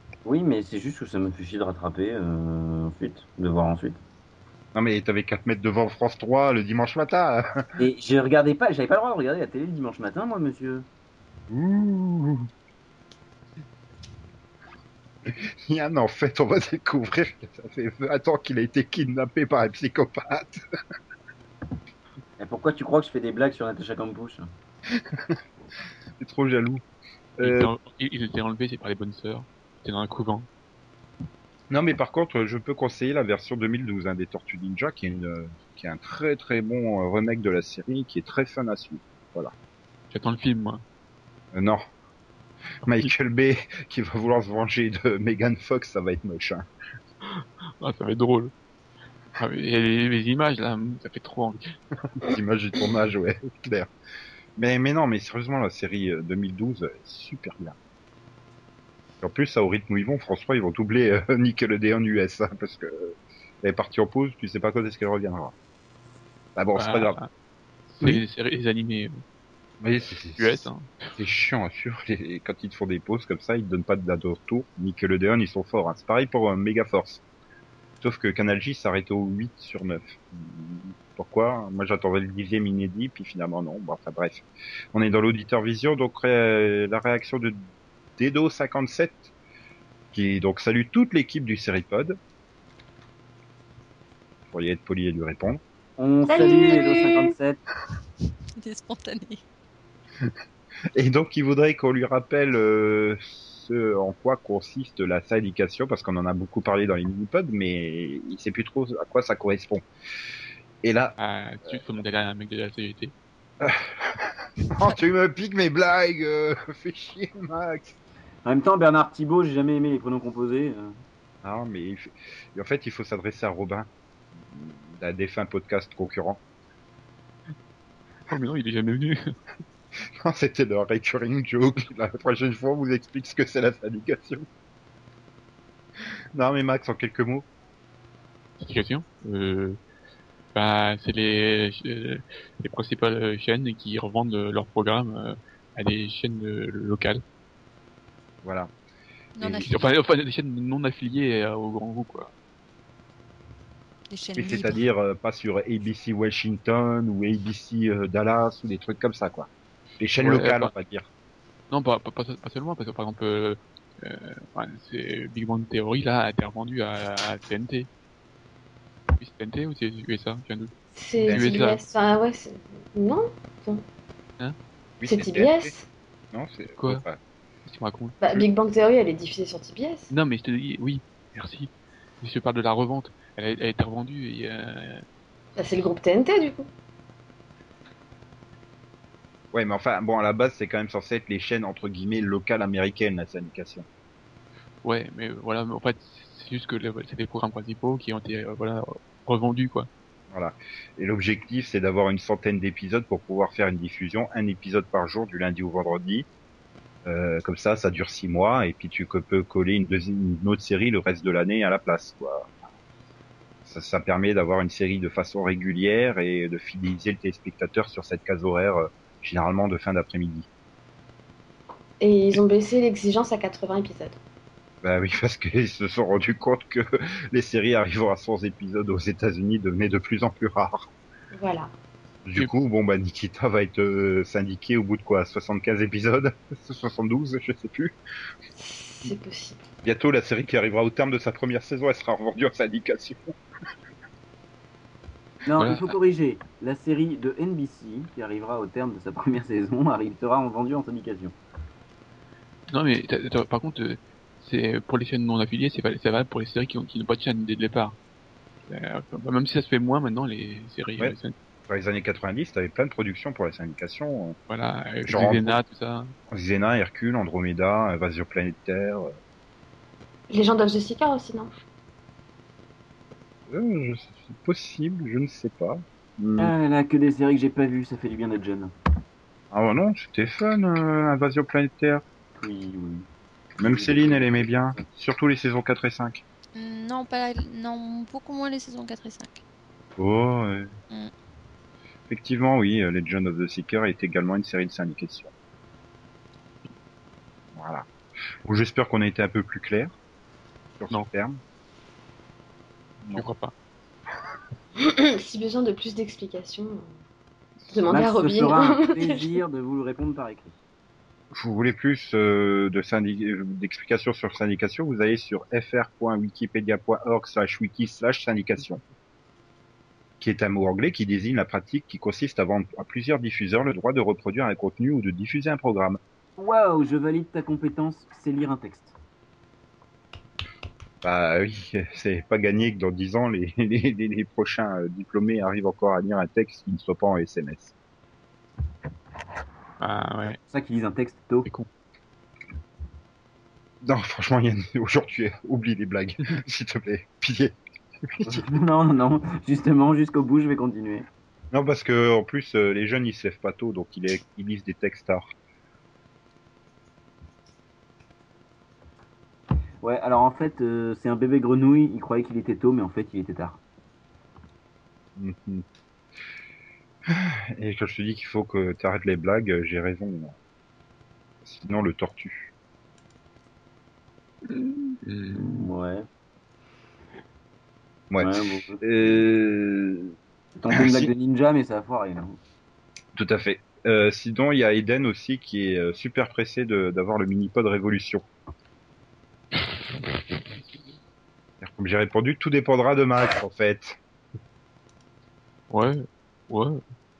Oui, mais c'est juste que ça me fait chier de rattraper euh, ensuite, de voir ensuite. Non, mais t'avais 4 mètres devant France 3 le dimanche matin. Et je regardais pas, j'avais pas le droit de regarder la télé le dimanche matin, moi, monsieur. Ouh. Yann, en fait, on va découvrir que ça fait 20 ans qu'il a été kidnappé par un psychopathe. Et pourquoi tu crois que je fais des blagues sur Natacha Campouche C'est trop jaloux. Il, Euh, était en- il- il était enlevé c'est par les bonnes sœurs. C'était dans un couvent. Non, mais par contre, je peux conseiller la version 2012 hein, des Tortues Ninja, qui est, une, euh, qui est un très très bon euh, remake de la série, qui est très fun à suivre. J'attends le film, moi. Euh, non. Michael Bay qui va vouloir se venger de Megan Fox, ça va être moche. hein. Ah, ça va être drôle. Ah, mais les, les images, là, ça fait trop envie. Les images du tournage, ouais, clair. Mais, mais non, mais sérieusement, la série euh, 2012, euh, super bien. En plus, ça, au rythme où ils vont, François, ils vont doubler euh, Nickelodeon US, hein, parce que euh, elle est partie en pause, tu sais pas quand est-ce qu'elle reviendra. Ah bon, c'est Bah, pas grave. C'est Oui. les séries les animés Mais c'est- c'est- US, hein. C'est chiant, sûr. Les- Quand ils te font des pauses comme ça, ils te donnent pas de date de retour. Nickelodeon, ils sont forts. hein. C'est pareil pour euh, Megaforce. Sauf que Canal J s'arrête au 8 sur 9. Pourquoi Moi j'attendais le 10e inédit, puis finalement non. Bon, enfin bref. On est dans l'auditeur vision, donc euh, la réaction de Dedo57, qui donc salue toute l'équipe du Seripod. Vous pourriez être poli et lui répondre. On Salut salue les 57. C'était spontané. Et donc, il voudrait qu'on lui rappelle euh, ce en quoi consiste la syndication, parce qu'on en a beaucoup parlé dans les mini-pods, mais il sait plus trop à quoi ça correspond. Et là, Ah, tu te demander à un mec de la CGT. oh, tu me piques mes blagues, euh, fais chier Max. En même temps, Bernard Thibault, j'ai jamais aimé les pronoms composés. euh. Non, Ah, mais il f- en fait, il faut s'adresser à Robin, d'un défunt podcast concurrent. Oh, mais non, il est jamais venu. Non, C'était le recurring joke. La prochaine fois, on vous explique ce que c'est la syndication. Non, mais Max, en quelques mots. Situation. Euh, bah, c'est les, euh, les principales chaînes qui revendent euh, leurs programmes euh, à des chaînes euh, locales. Voilà. Non, Et- affilié, Enfin, enfin, des chaînes non affiliées euh, au grand groupe, quoi. des chaînes Mais libres. c'est-à-dire euh, pas sur ABC Washington ou ABC euh, Dallas ou des trucs comme ça, quoi. Des chaînes Ouais, locales, bah. on va dire. Non, pas, pas, pas, pas seulement, parce que par exemple, euh, euh, ouais, c'est Big Bang Theory, là, a été revendu à, à TNT. Oui, c'est TNT ou c'est USA, j'ai un doute. C'est Ben, USA. TBS. Enfin, Ah, ouais, c'est- non, Oui, c'est TNT. TBS. Non, c'est Quoi enfin, Qu'est-ce que tu me racontes Bah, Big Bang Theory, elle est diffusée sur TBS. Non, mais je te dis, oui, merci. Je te parle de la revente. Elle a, elle a été revendue et, euh, Bah, c'est le groupe TNT, du coup. Ouais, mais enfin, bon, à la base, c'est quand même censé être les chaînes entre guillemets locales américaines, la syndication. ouais, mais voilà, mais en fait, c'est juste que le- c'est les programmes principaux qui ont été, euh, voilà, revendus, quoi. Et l'objectif, c'est d'avoir une centaine d'épisodes pour pouvoir faire une diffusion, un épisode par jour, du lundi au vendredi. Euh, comme ça, ça dure six mois, et puis tu co- peux coller une, deuxième, une autre série le reste de l'année à la place, quoi. Ça, ça permet d'avoir une série de façon régulière et de fidéliser le téléspectateur sur cette case horaire, euh, généralement de fin d'après-midi. Et ils ont baissé l'exigence à 80 épisodes. Bah oui, parce qu'ils se sont rendus compte que les séries arrivant à 100 épisodes aux États-Unis devenaient de plus en plus rares. Voilà. Du coup, bon, bah, Nikita va être euh, syndiqué au bout de quoi 75 épisodes 72, je sais plus. C'est possible. Bientôt, la série qui arrivera au terme de sa première saison, elle sera revendue en syndication. Non, Voilà. il faut corriger. La série de NBC, qui arrivera au terme de sa première saison, arrivera en vendu en syndication. Non, mais t'as- t'as- par contre, euh, c'est pour les chaînes non affiliées, c'est val- c'est valable pour les séries qui ont- qui n'ont pas de chaîne dès le départ. Euh, même si ça se fait moins maintenant, les séries, Ouais. euh, c'est- Dans les années 90, t'avais plein de productions pour la syndication. voilà, euh, Genre- Xena, tout ça. Xena, Hercule, Andromeda, Invasion planétaire. Legend of Jessica aussi, non Euh, je- c'est possible, je ne sais pas. Hmm. Mm. Ah là là, que des séries que j'ai pas vues, ça fait du bien d'être jeune. Ah non, c'était fun, euh, Invasion planétaire. Oui, oui. Même Céline, elle aimait bien. Surtout les saisons 4 et 5. Mm, Non, pas, non, beaucoup moins les saisons 4 et 5. Oh, ouais. Mm. Effectivement, oui, euh, Legend of the Seeker est également une série de syndication. Voilà. Bon, J'espère qu'on a été un peu plus clair sur Non. ce terme. Je crois pas. Si besoin de plus d'explications, euh, demandez à Max, ce sera Robin. un plaisir de vous le répondre par écrit. Vous voulez plus euh, de syndi- euh, d'explications sur syndication, vous allez sur fr.wikipedia.org slash wiki slash syndication, qui est un mot anglais qui désigne la pratique qui consiste à vendre à plusieurs diffuseurs le droit de reproduire un contenu ou de diffuser un programme. Waouh, je valide ta compétence, c'est lire un texte. Bah oui, c'est pas gagné que dans 10 ans, les, les, les- les prochains euh, diplômés arrivent encore à lire un texte qui ne soit pas en SMS. Ah ouais. C'est pour ça qu'ils lisent un texte tôt. Non, franchement, Yann, aujourd'hui, euh, oublie les blagues, s'il te plaît. Pilier. non, non, non. Justement, jusqu'au bout, je vais continuer. Non, parce que en plus, euh, les jeunes, ils se lèvent pas tôt, donc ils, est- ils lisent des textes tard. Ouais, alors en fait, euh, c'est un bébé grenouille. Il croyait qu'il était tôt, mais en fait, il était tard. Mhm. Et quand je te dis qu'il faut que tu arrêtes les blagues, j'ai raison. Sinon, le tortue. Mm. Hmm. Ouais. Ouais. bon. Euh, Tenter une blague Si. de ninja, mais ça a foiré. là. Tout à fait. Euh, sinon, il y a Eden aussi qui est euh, super pressé de- d'avoir le mini-pod Révolution. Comme j'ai répondu, tout dépendra de Max en fait. Ouais, ouais,